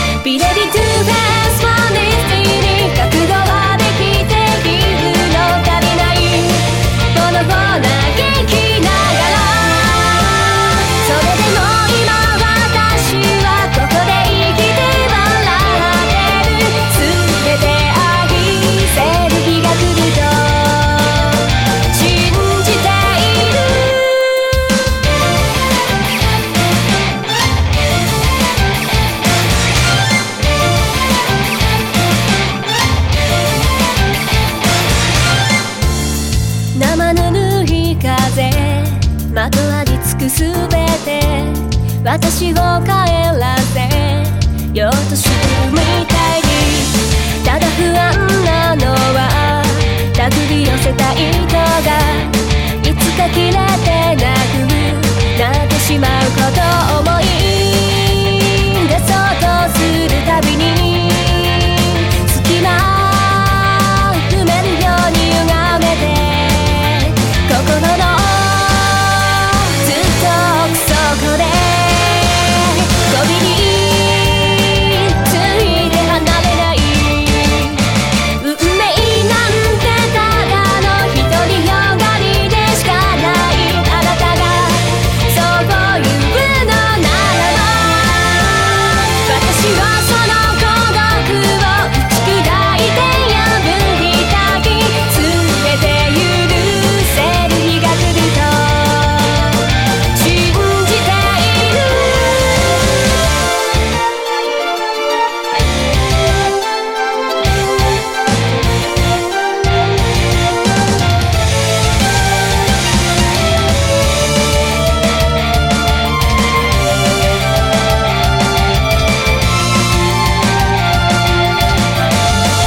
「ビレディトゥーベースワンディスティに覚悟はできているの足りない」「ボロボロ元気ながら」「それでも今私はここで生きて笑ってる」「全て愛せる日が来ると」信じている生ぬるい風まとわりつくすべて私を帰らせようとしてるみたいにただ不安なのは手繰り寄せた糸がいつか切れてなくなってしまうことを思い出そうとするたびに隙間埋めるように歪めて心のずっと奥底で飛びについて離れない運命なんてただの独りよがりでしかないあなたがそう言うのならば私はその孤独を打ち砕いて破りたい全て許せる日が来ると信じている